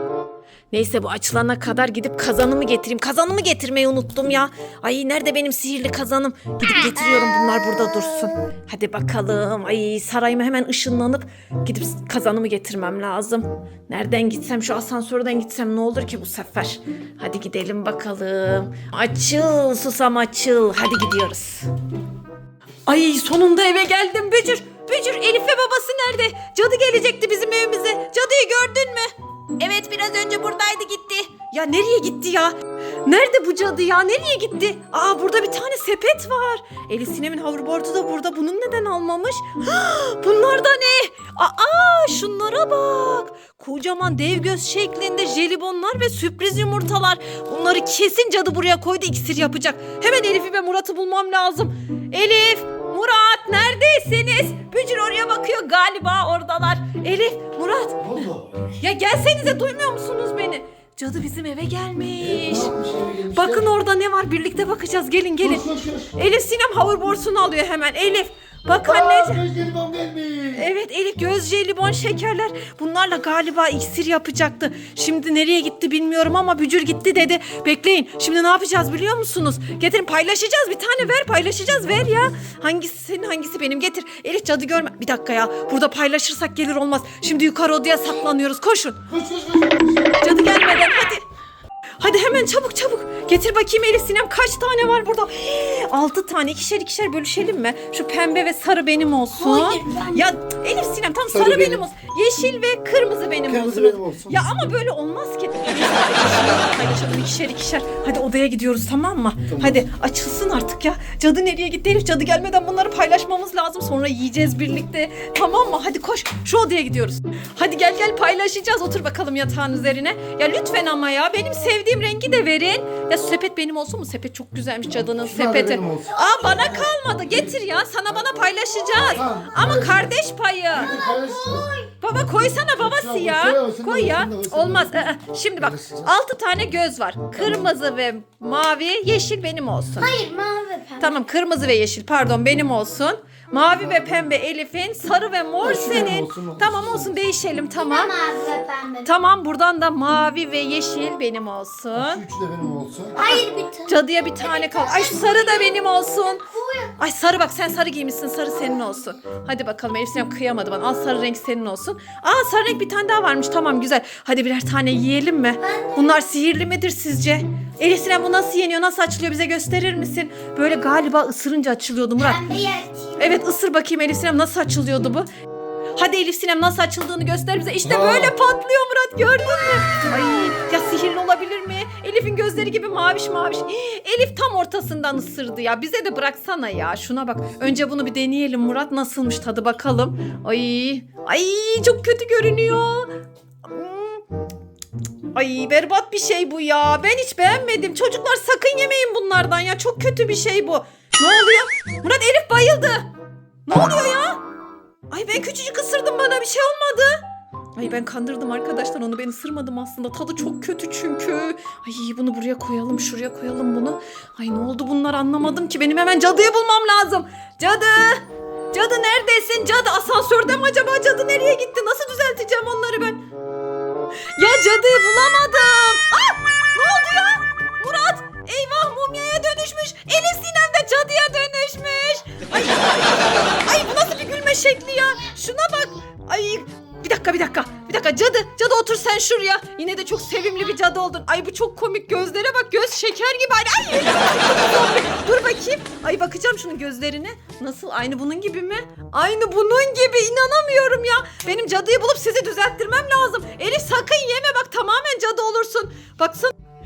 Neyse bu açılana kadar gidip kazanımı getireyim. Kazanımı getirmeyi unuttum ya. Ay nerede benim sihirli kazanım? Gidip getiriyorum bunlar burada dursun. Hadi bakalım. Ay sarayıma hemen ışınlanıp gidip kazanımı getirmem lazım. Nereden gitsem şu asansörden gitsem ne olur ki bu sefer? Hadi gidelim bakalım. Açıl susam açıl. Hadi gidiyoruz. Ay sonunda eve geldim Bücür. Bücür Elif ve babası nerede? Cadı gelecekti bizim evimize. Cadıyı gördün mü? Evet biraz önce buradaydı gitti. Ya nereye gitti ya? Nerede bu cadı ya? Nereye gitti? Aa burada bir tane sepet var. Elif Sinem'in hoverboard'u da burada. Bunun neden almamış? Bunlar da ne? Aa şunlara bak. Kocaman dev göz şeklinde jelibonlar ve sürpriz yumurtalar. Bunları kesin cadı buraya koydu iksir yapacak. Hemen Elif'i ve Murat'ı bulmam lazım. Elif, Murat neredesiniz? Bücür oraya bakıyor galiba oradalar. Elif, Murat Ne oldu? ya gelsenize duymuyor musunuz beni? Cadı bizim eve gelmiş. Bakın orada ne var birlikte bakacağız gelin gelin. Elif Sinem hoverboard'unu alıyor hemen. Elif bak Aa, anneciğim. göz jelibon gelmiş. Evet Elif göz jelibon şekerler. Bunlarla galiba iksir yapacaktı. Şimdi nereye gitti bilmiyorum ama bücür gitti dedi. Bekleyin. Şimdi ne yapacağız biliyor musunuz? Getirin paylaşacağız. Bir tane ver paylaşacağız. Ver ya. Hangisi senin hangisi benim? Getir. Elif cadı görme. Bir dakika ya. Burada paylaşırsak gelir olmaz. Şimdi yukarı odaya saklanıyoruz. Koşun. Koş koş koş. koş. Cadı gelmeden hadi. Hadi hemen çabuk çabuk. Getir bakayım Elif Sinem kaç tane var burada? Altı tane ikişer ikişer bölüşelim mi? Şu pembe ve sarı benim olsun. Hayır, ben- Ya Elif Sinem tam sarı, Sarı benim. benim. olsun. Yeşil ve kırmızı benim Kırmızı olsun. benim olsun. Ya ama böyle olmaz ki. Paylaşalım ikişer ikişer. Hadi odaya gidiyoruz tamam mı? Tamam. Hadi açılsın artık ya. Cadı nereye gitti Elif? Cadı gelmeden bunları paylaşmamız lazım. Sonra yiyeceğiz birlikte. Tamam mı? Hadi koş. Şu odaya gidiyoruz. Hadi gel gel paylaşacağız. Otur bakalım yatağın üzerine. Ya lütfen ama ya. Benim sevdiğim rengi de verin. Ya sepet benim olsun mu? Sepet çok güzelmiş cadının Şunlar da sepeti. benim olsun. Aa bana kalmadı. Getir ya. Sana bana paylaşacağız. Tamam, Ama kardeş payı. Hadi paylaşacağız. Baba koysana babası ya. koy, ya. Olmaz. Aa, Şimdi bak altı tane göz var. Kırmızı ve mavi, yeşil benim olsun. Hayır mavi pembe. Tamam kırmızı ve yeşil pardon benim olsun. Mavi ve pembe Elif'in, sarı ve mor senin. Tamam olsun değişelim tamam. Mavi ve pembe. Tamam buradan da mavi ve yeşil benim olsun. Üçü de benim olsun. Hayır bir tane. Cadıya bir tane kal. Ay şu sarı da benim olsun. Ay sarı bak sen sarı giymişsin sarı senin olsun. Hadi bakalım Elif Sinem kıyamadı bana. Al sarı renk senin olsun. Aa sarı renk bir tane daha varmış tamam güzel. Hadi birer tane yiyelim mi? Bunlar sihirli midir sizce? Elif Sinem bu nasıl yeniyor nasıl açılıyor bize gösterir misin? Böyle galiba ısırınca açılıyordu Murat. Pembe yer. Evet ısır bakayım Elif Sinem nasıl açılıyordu bu? Hadi Elif Sinem nasıl açıldığını göster bize. İşte böyle patlıyor Murat gördün mü? Ay ya sihirli olabilir mi? Elif'in gözleri gibi maviş maviş. Elif tam ortasından ısırdı ya. Bize de bıraksana ya. Şuna bak. Önce bunu bir deneyelim Murat. Nasılmış tadı bakalım. Ay ay çok kötü görünüyor. Hmm. Ay berbat bir şey bu ya. Ben hiç beğenmedim. Çocuklar sakın yemeyin bunlardan ya. Çok kötü bir şey bu. Ne oluyor? Murat Elif. Ne oluyor ya? Ay ben küçücük ısırdım bana bir şey olmadı. Ay ben kandırdım arkadaşlar onu ben ısırmadım aslında. Tadı çok kötü çünkü. Ay bunu buraya koyalım şuraya koyalım bunu. Ay ne oldu bunlar anlamadım ki. Benim hemen cadıyı bulmam lazım. Cadı! Cadı neredesin? Cadı asansörde mi acaba? Cadı nereye gitti? Nasıl düzelteceğim onları ben? Ya cadıyı bulamadım. Ah! Ne oldu ya? Murat! Eyvah mumyaya dönüşmüş. Elif Sinem de cadıya dönüşmüş. Ay, ay bu nasıl bir gülme şekli ya? Şuna bak. Ay bir dakika bir dakika. Bir dakika cadı. Cadı otur sen şuraya. Yine de çok sevimli bir cadı oldun. Ay bu çok komik. Gözlere bak. Göz şeker gibi. Ay, ay. Dur bakayım. Ay bakacağım şunun gözlerine. Nasıl? Aynı bunun gibi mi? Aynı bunun gibi. İnanamıyorum ya. Benim cadıyı bulup sizi düzelttirmem lazım. Elif sakın yeme bak tamamen cadı olursun. Baksana.